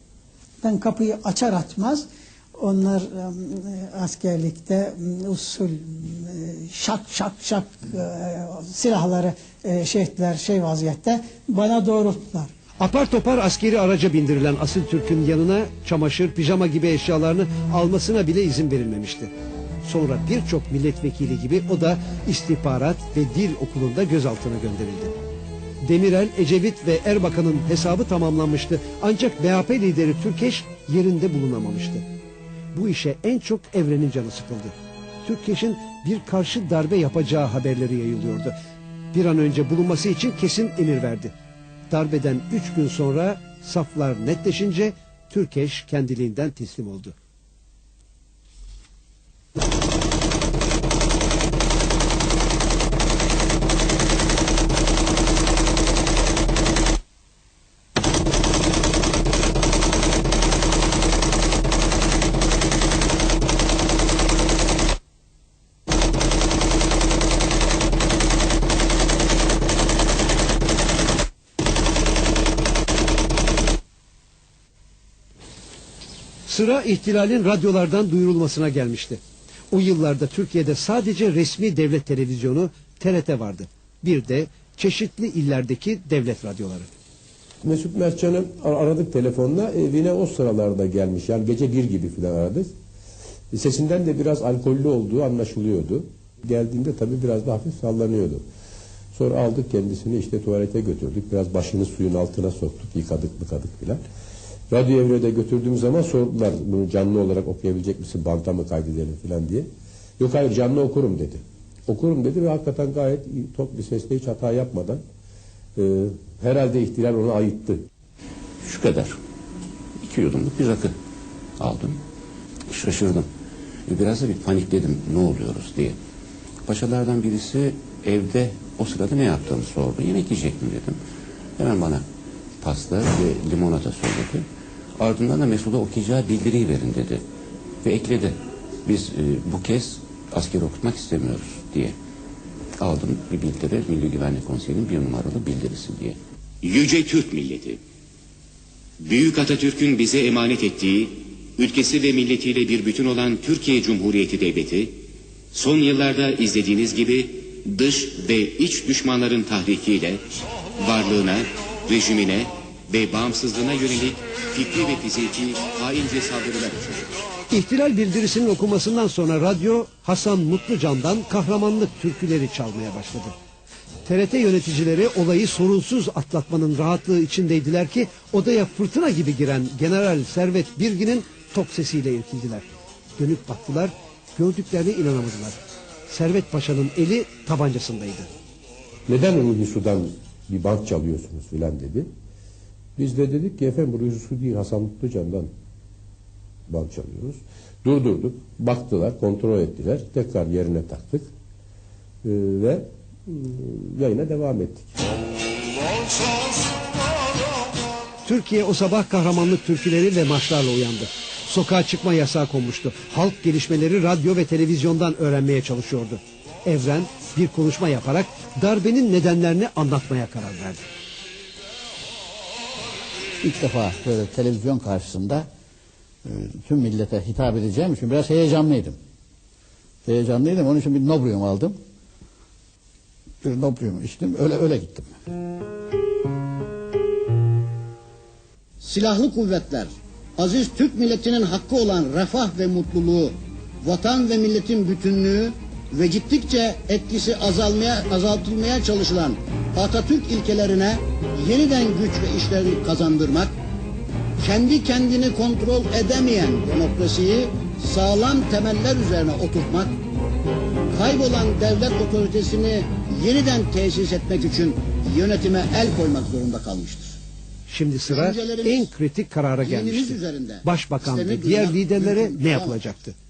Ben kapıyı açar açmaz onlar e, askerlikte usul e, şak şak şak e, silahları şehitler şey vaziyette bana doğrulttular. Apar topar askeri araca bindirilen Asil Türk'ün yanına çamaşır, pijama gibi eşyalarını almasına bile izin verilmemişti. Sonra birçok milletvekili gibi o da istihbarat ve dil okulunda gözaltına gönderildi. Demirel, Ecevit ve Erbakan'ın hesabı tamamlanmıştı. Ancak MHP lideri Türkeş yerinde bulunamamıştı. Bu işe en çok Evren'in canı sıkıldı. Türkeş'in bir karşı darbe yapacağı haberleri yayılıyordu. Bir an önce bulunması için kesin emir verdi. Darbeden üç gün sonra saflar netleşince Türkeş kendiliğinden teslim oldu. Sıra ihtilalin radyolardan duyurulmasına gelmişti. O yıllarda Türkiye'de sadece resmi devlet televizyonu TRT vardı. Bir de çeşitli illerdeki devlet radyoları. Mesut Mertcan'ı ar- aradık telefonla evine o sıralarda gelmiş. Yani gece bir gibi falan aradık. Sesinden de biraz alkollü olduğu anlaşılıyordu. Geldiğinde tabii biraz da hafif sallanıyordu. Sonra aldık kendisini işte tuvalete götürdük. Biraz başını suyun altına soktuk. Yıkadık yıkadık filan. Radyo evrede götürdüğüm zaman sordular bunu canlı olarak okuyabilecek misin? Banta mı kaydedelim filan diye. Yok hayır canlı okurum dedi. Okurum dedi ve hakikaten gayet tok bir sesle hiç hata yapmadan e, herhalde ihtilal onu ayıttı. Şu kadar. İki yudumluk bir rakı aldım. Şaşırdım. E, Biraz da bir panikledim ne oluyoruz diye. Paşalardan birisi evde o sırada ne yaptığımı sordu. Yemek yiyecek mi dedim. Hemen bana pasta ve limonata söyledi. Ardından da Mesut'a okuyacağı bildiriyi verin dedi. Ve ekledi. Biz e, bu kez asker okutmak istemiyoruz diye. Aldım bir bildiri Milli Güvenlik Konseyi'nin bir numaralı bildirisi diye. Yüce Türk milleti. Büyük Atatürk'ün bize emanet ettiği, ülkesi ve milletiyle bir bütün olan Türkiye Cumhuriyeti Devleti, son yıllarda izlediğiniz gibi dış ve iç düşmanların tahrikiyle varlığına, rejimine ve bağımsızlığına yönelik fikri ve fiziki haince saldırılar açıyor. İhtilal bildirisinin okumasından sonra radyo Hasan Mutlucan'dan kahramanlık türküleri çalmaya başladı. TRT yöneticileri olayı sorunsuz atlatmanın rahatlığı içindeydiler ki odaya fırtına gibi giren General Servet Birgin'in tok sesiyle irkildiler. Dönüp baktılar, gördüklerine inanamadılar. Servet Paşa'nın eli tabancasındaydı. Neden Ruhi Su'dan bir bank çalıyorsunuz filan dedi. Biz de dedik ki efendim Ruhi Su değil Hasan Mutlucan'dan bank çalıyoruz. Durdurduk, baktılar, kontrol ettiler. Tekrar yerine taktık. Ee, ve e, yayına devam ettik. Türkiye o sabah kahramanlık türküleri ve maçlarla uyandı. Sokağa çıkma yasağı konmuştu. Halk gelişmeleri radyo ve televizyondan öğrenmeye çalışıyordu. Evren bir konuşma yaparak darbenin nedenlerini anlatmaya karar verdi. İlk defa böyle televizyon karşısında e, tüm millete hitap edeceğim için biraz heyecanlıydım. Heyecanlıydım. Onun için bir Nobrium aldım. Bir Nobrium içtim. Öyle öyle gittim. silahlı kuvvetler, aziz Türk milletinin hakkı olan refah ve mutluluğu, vatan ve milletin bütünlüğü ve gittikçe etkisi azalmaya azaltılmaya çalışılan Atatürk ilkelerine yeniden güç ve işlevlik kazandırmak, kendi kendini kontrol edemeyen demokrasiyi sağlam temeller üzerine oturtmak, kaybolan devlet otoritesini yeniden tesis etmek için yönetime el koymak zorunda kalmıştır. Şimdi sıra en kritik karara gelmişti. Başbakan ve diğer liderlere ne yapılacaktı?